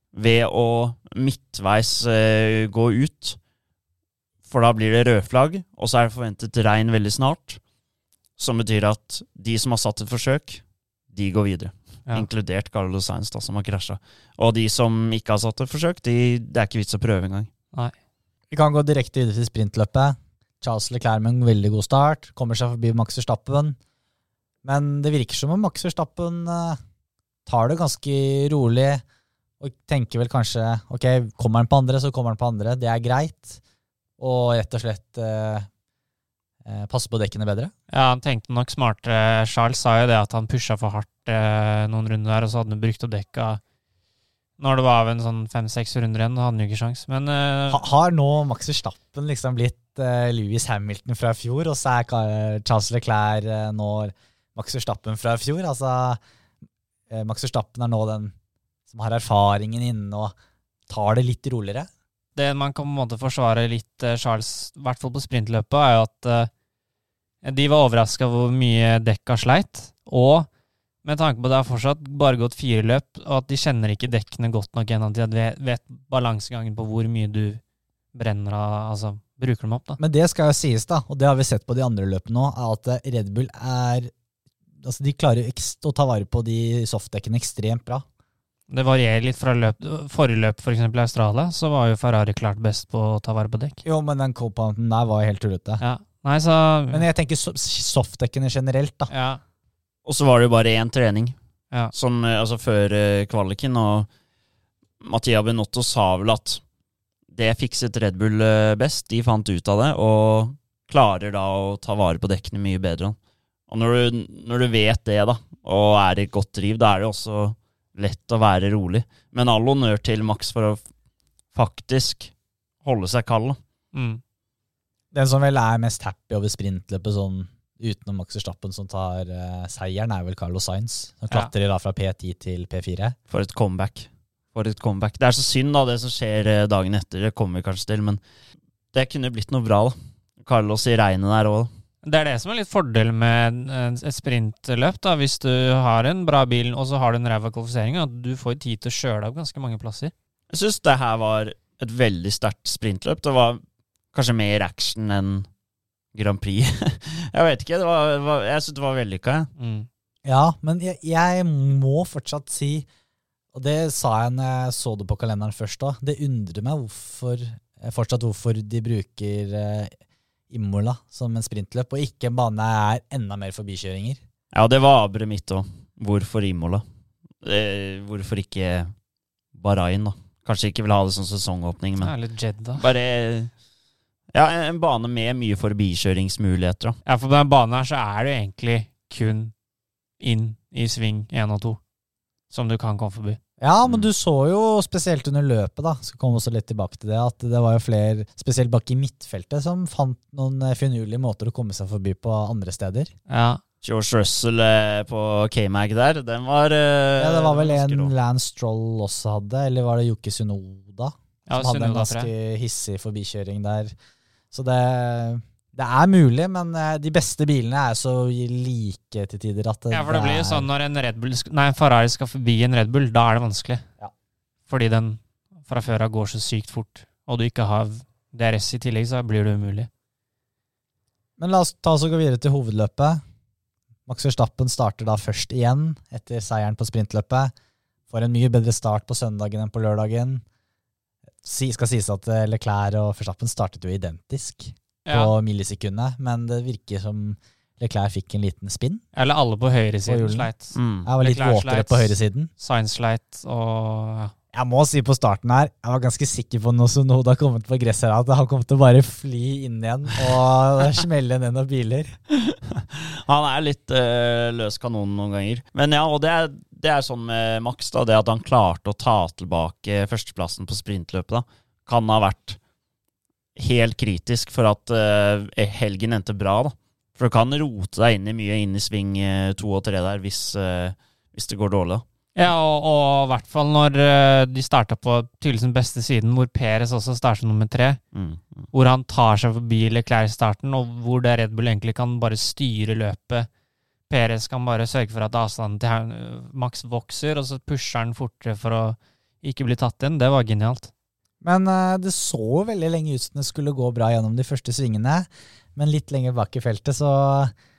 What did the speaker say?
ved å midtveis eh, gå ut. For da blir det rødflagg, og så er det forventet regn veldig snart. Som betyr at de som har satt et forsøk, de går videre. Ja. Inkludert Carlos Sainz, da, som har krasja. Og de som ikke har satt et forsøk, de, det er ikke vits å prøve engang. Vi kan gå direkte videre til sprintløpet. Charles Leclerc med en veldig god start. Kommer seg forbi Max Verstappen. Men det virker som om Max Verstappen eh, tar det ganske rolig og tenker vel kanskje ok, kommer han på andre, så kommer han på andre. Det er greit. Og rett og slett eh, passe på dekkene bedre. Ja, han tenkte nok smartere. Charles sa jo det at han pusha for hardt eh, noen runder der, og så hadde han brukt opp dekka når det var en sånn fem-seks runder igjen. Da hadde han jo ikke sjans. Men eh, Ha, har nå Max Verstappen liksom blitt eh, Louis Hamilton fra fjor, og så er Charles Leclerc eh, nå Max Verstappen fra fjor? Altså, eh, Max Verstappen er nå den som har erfaringen inne og tar det litt roligere. Det man kan på en måte forsvare litt eh, Charles, i hvert fall på sprintløpet, er jo at eh, de var overraska hvor mye dekka sleit. Og med tanke på at det har fortsatt bare gått fire løp, og at de kjenner ikke dekkene godt nok ennå til de vet, balansegangen på hvor mye du brenner av, altså bruker dem opp, da. Men det skal jo sies, da, og det har vi sett på de andre løpene òg, at eh, Red Bull er Altså, de klarer å ta vare på de softdekkene ekstremt bra. Det varierer litt fra løp. Forrige løp, for eksempel i Australia, så var jo Ferrari klart best på å ta vare på dekk. Jo, men den co-pounten der var helt tullete. Ja. Nei, så Men jeg tenker softdekkene generelt, da. Ja. Og så var det jo bare én trening Ja. som, eh, altså før eh, kvaliken, og Mattia Benotto sa vel at det fikset Red Bull eh, best. De fant ut av det, og klarer da å ta vare på dekkene mye bedre. Og når du, når du vet det, da, og er i et godt driv, da er det også lett å være rolig. Men all honnør til Max for å faktisk holde seg kald. Mm. Den som vel er mest happy over sprintløpet sånn utenom Max Verstappen som tar uh, seieren, er vel Carlos Sainz. Som Ja. klatrer da fra P10 til P4. For et comeback. For et comeback. Det er så synd, da, det som skjer eh, dagen etter. Det kommer vi kanskje til, men det kunne blitt noe bra, da. Carlos i regnet der òg. Det er det som er litt fordelen med et sprintløp, da, hvis du har en bra bil og så har du en ræva kvalifisering, at du får tid til å kjøle av ganske mange plasser. Jeg syns det her var et veldig sterkt sprintløp. Det var kanskje mer action enn Grand Prix. jeg vet ikke. Det var, var, jeg syns det var vellykka. Mm. Ja, men jeg, jeg må fortsatt si, og det sa jeg når jeg så det på kalenderen først òg, det undrer meg hvorfor, fortsatt hvorfor de bruker eh, Imola som en sprintløp, og ikke en bane er enda mer forbikjøringer. Ja, det var aberet mitt òg. Hvorfor Imola? Eh, hvorfor ikke Bahrain, da? Kanskje ikke vil ha det som sesongåpning, men Eller Jedda. bare Ja, en bane med mye forbikjøringsmuligheter, da. Ja, for på den banen her så er det jo egentlig kun inn i sving 1 og 2 som du kan komme forbi. Ja, men Mm. du så jo spesielt under løpet, da, skal komme også litt tilbake til det, at det var jo flere, spesielt bak i midtfeltet, som fant noen eh, finurlige måter å komme seg forbi på andre steder. Ja, George Russell eh, på K-Mag der, den var eh, Ja, det var vel en. Lance Stroll også hadde, eller var det Jokke Sunoda? ja som hadde Sunoda, en ganske hissig forbikjøring der. Så det, det er mulig, men eh, de beste bilene er så like til tider at det, Ja, for det blir jo sånn når en Red Bull, nei, Ferrari skal forbi en Red Bull, da er det vanskelig. Ja. Fordi den fra før av går så sykt fort, og du ikke har DRS i tillegg, så blir det umulig. Men la oss ta oss og gå videre til hovedløpet. Max Verstappen starter da først igjen etter seieren på sprintløpet. Får en mye bedre start på søndagen enn på lørdagen. Si, skal sies at eh, Leclerc og Verstappen startet jo identisk Ja. på millisekundet, men det virker som Leclerc fikk en liten spinn. Eller alle på På høyresiden hjulene. sleit. Mm. Jeg var litt Leclerc våtere på høyresiden. Science sleit, og. Jeg må si på starten her, jeg var ganske sikker på når Sonoda kom ut på gresset her, at han kom til å bare fly inn igjen og smelle ned noen biler. Han er litt øh, løs kanon noen ganger. Men ja, og det er, det er sånn med Max, da, det at han klarte å ta tilbake førsteplassen på sprintløpet, da, kan ha vært helt kritisk for at uh, helgen endte bra. da. For du kan rote deg inn i mye inn i sving eh, to og tre der hvis, uh, hvis det går dårlig. da. Ja, og i hvert fall når de starta på tydeligvis den beste siden, hvor Perez også starter nummer tre. Mm. mm. Hvor han tar seg forbi Leclerc i starten, og hvor det Red Bull egentlig kan bare styre løpet. Perez kan bare sørge for at avstanden til Max vokser, og så pusher han fortere for å ikke bli tatt inn. Det var genialt. Men eh, det så veldig lenge ut som det skulle gå bra gjennom de første svingene. Men litt lenger bak i feltet så